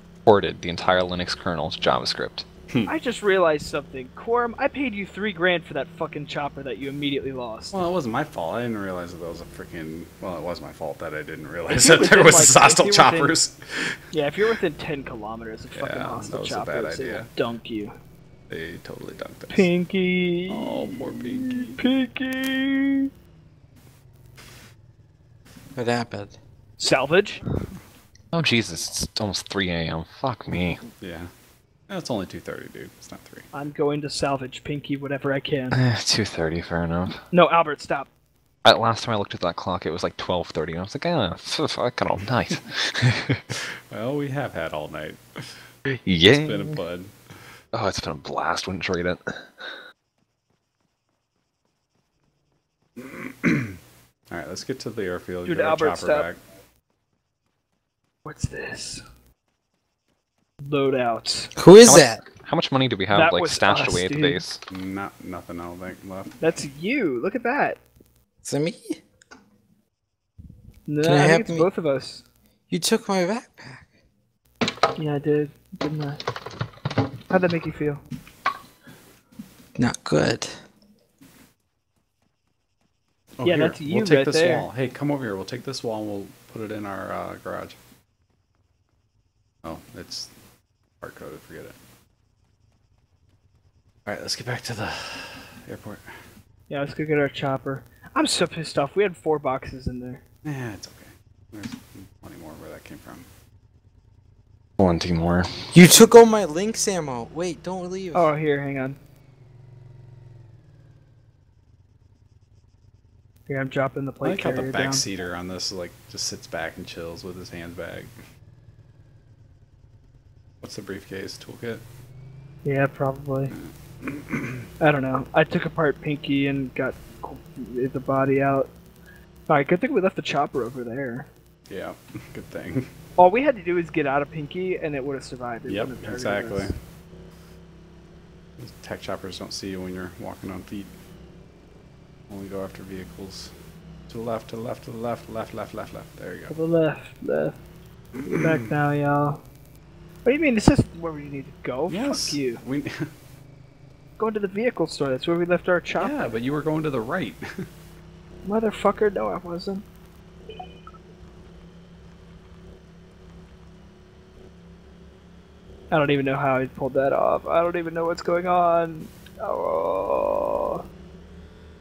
ported the entire Linux kernel to JavaScript. Hmm. I just realized something. Quorum, I paid you three grand for that fucking chopper that you immediately lost. Well, it wasn't my fault. I didn't realize that that was a freaking. Well, it was my fault that I didn't realize you're that there was like, hostile if you're within- choppers. Yeah, if you're within 10 kilometers of fucking Yeah, hostile that was a bad choppers, they idea. will dunk you. They totally dunked us. Pinky. Oh, poor Pinky. Pinky. What happened? Salvage? Oh Jesus! It's almost 3 a.m. Fuck me. Yeah. That's only 2:30, dude. It's not three. I'm going to salvage Pinky whatever I can. Eh, 2:30, fair enough. No, Albert, stop. Uh, last time I looked at that clock, it was like 12:30, and I was like, ah, pff, I got all night. Well, we have had all night. yeah. It's been a bud. Oh, it's been a blast. Wouldn't trade it. All right, let's get to the airfield. Dude, get Albert, chopper stop. back. What's this? Loadouts. Who is How much- that? How much money do we have That like stashed us, away at the base? Not nothing. I don't think left. That's you. Look at that. Is it me? No, Can I I, have think it's me- both of us. You took my backpack. Yeah, I did. Didn't I? How'd that make you feel? Not good. Oh, Yeah, here, that's you We'll take right this there. wall. Hey, come over here. We'll take this wall and we'll put it in our uh, garage. Oh, it's hard coded. Forget it. All right, let's get back to the airport. Yeah, let's go get our chopper. I'm so pissed off. We had four boxes in there. Yeah, it's okay. There's plenty more where that came from. Plenty more. You took all my Lynx ammo. Wait, don't leave. Oh, here, hang on. Here, I'm dropping the I plate like how the carrier down. back seater on this like just sits back and chills with his handbag. What's the briefcase toolkit? Yeah, probably. I don't know. I took apart Pinky and got the body out. Alright, good thing we left the chopper over there. Yeah, good thing. All we had to do is get out of Pinky and it would have survived. It yep, wouldn't have targeted exactly. us. Tech choppers don't see you when you're walking on feet. Only go after vehicles. To the left, to the left, to the left, left, left, left, left. There you go. To the left, left. Get back now, y'all. What do you mean? This is where we need to go. Yes. Fuck you. We, Going to the vehicle store. That's where we left our chopper. yeah, but you were going to the right. Motherfucker, no, I wasn't. I don't even know how I pulled that off. I don't even know what's going on. Oh.